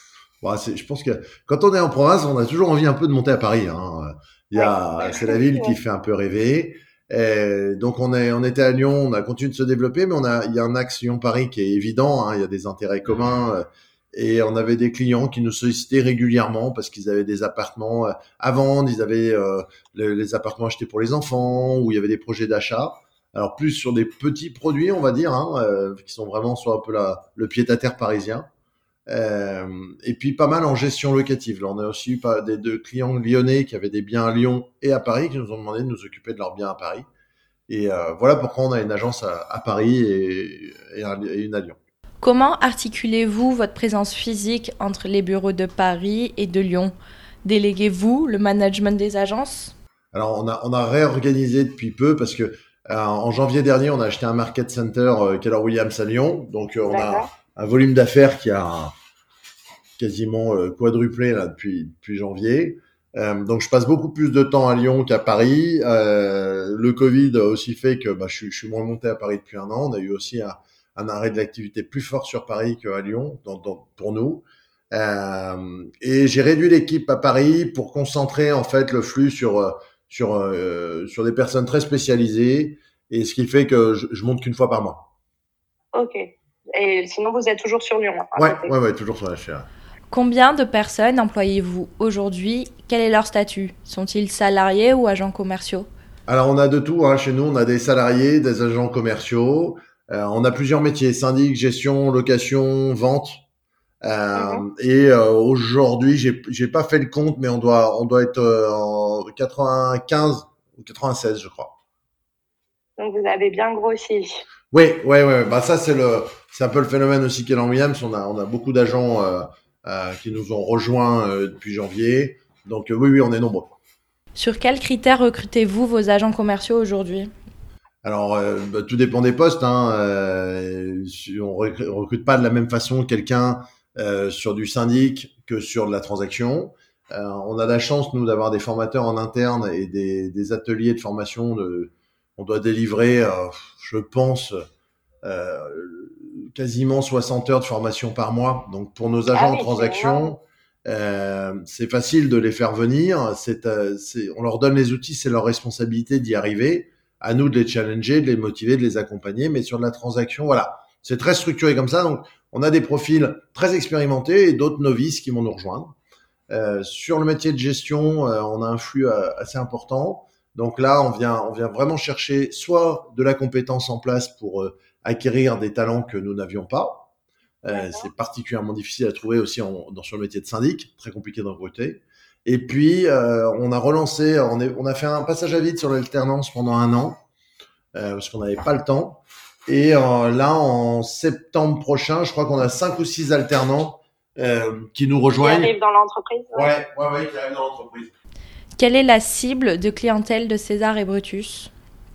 Bon, je pense que quand on est en province, on a toujours envie un peu de monter à Paris. Hein. Il y a, c'est la ville qui fait un peu rêver. Et donc on est, on était à Lyon, on a continué de se développer, mais on a, il y a un axe Lyon-Paris qui est évident. Hein. Il y a des intérêts communs. Et on avait des clients qui nous sollicitaient régulièrement parce qu'ils avaient des appartements à vendre, ils avaient euh, les, les, appartements achetés pour les enfants, ou il y avait des projets d'achat. Alors plus sur des petits produits, on va dire, hein, euh, qui sont vraiment sur un peu la, le pied-à-terre parisien. Euh, et puis pas mal en gestion locative. Là, on a aussi eu pas, des deux clients lyonnais qui avaient des biens à Lyon et à Paris qui nous ont demandé de nous occuper de leurs biens à Paris. Et euh, voilà pourquoi on a une agence à, à Paris et, et, et une à Lyon. Comment articulez-vous votre présence physique entre les bureaux de Paris et de Lyon? Déléguez-vous le management des agences? Alors, on a, on a réorganisé depuis peu parce que euh, en janvier dernier, on a acheté un market center euh, Keller Williams à Lyon. Donc, euh, on a un volume d'affaires qui a quasiment euh, quadruplé là, depuis, depuis janvier. Euh, donc, je passe beaucoup plus de temps à Lyon qu'à Paris. Euh, le Covid a aussi fait que bah, je, suis, je suis moins monté à Paris depuis un an. On a eu aussi un, un arrêt de l'activité plus fort sur Paris qu'à Lyon dans, dans, pour nous. Euh, et j'ai réduit l'équipe à Paris pour concentrer en fait le flux sur sur sur des personnes très spécialisées et ce qui fait que je, je monte qu'une fois par mois. Ok. Et sinon vous êtes toujours sur Lyon. Hein, ouais, ouais, ouais, toujours sur la chaire. Combien de personnes employez-vous aujourd'hui? Quel est leur statut? Sont-ils salariés ou agents commerciaux? Alors on a de tout. Hein. Chez nous, on a des salariés, des agents commerciaux. Euh, on a plusieurs métiers syndic, gestion, location, vente. Euh. Et euh, aujourd'hui, j'ai j'ai pas fait le compte, mais on doit on doit être euh, en 95 ou 96, je crois. Donc vous avez bien grossi. Oui, ouais, ouais. Bah ça c'est le c'est un peu le phénomène aussi qu'est Williams. On a on a beaucoup d'agents euh, qui nous ont rejoints depuis janvier. Donc oui, oui, on est nombreux. Sur quels critères recrutez-vous vos agents commerciaux aujourd'hui? Alors, euh, bah, tout dépend des postes. Hein. Euh, on recrute pas de la même façon quelqu'un euh, sur du syndic que sur de la transaction. Euh, on a la chance, nous, d'avoir des formateurs en interne et des, des ateliers de formation. De, on doit délivrer, je pense, quasiment 60 heures de formation par mois. Donc, pour nos agents ah en transaction, c'est facile de les faire venir. C'est, on leur donne les outils, c'est leur responsabilité d'y arriver à nous de les challenger, de les motiver, de les accompagner. Mais sur de la transaction, voilà, c'est très structuré comme ça. Donc, on a des profils très expérimentés et d'autres novices qui vont nous rejoindre. Euh, sur le métier de gestion, euh, on a un flux euh, assez important. Donc là, on vient, on vient vraiment chercher soit de la compétence en place pour euh, acquérir des talents que nous n'avions pas. Euh, c'est particulièrement difficile à trouver aussi en, dans, sur le métier de syndic, très compliqué de recruter. Et puis, euh, on a relancé, on, est, on, a fait un passage à vide sur l'alternance pendant un an, euh, parce qu'on n'avait pas le temps. Et euh, là, en septembre prochain, je crois qu'on a cinq ou six alternants euh, qui nous rejoignent. Qui arrivent dans l'entreprise. Ouais, ouais, ouais, qui arrivent dans l'entreprise. Quelle est la cible de clientèle de César et Brutus?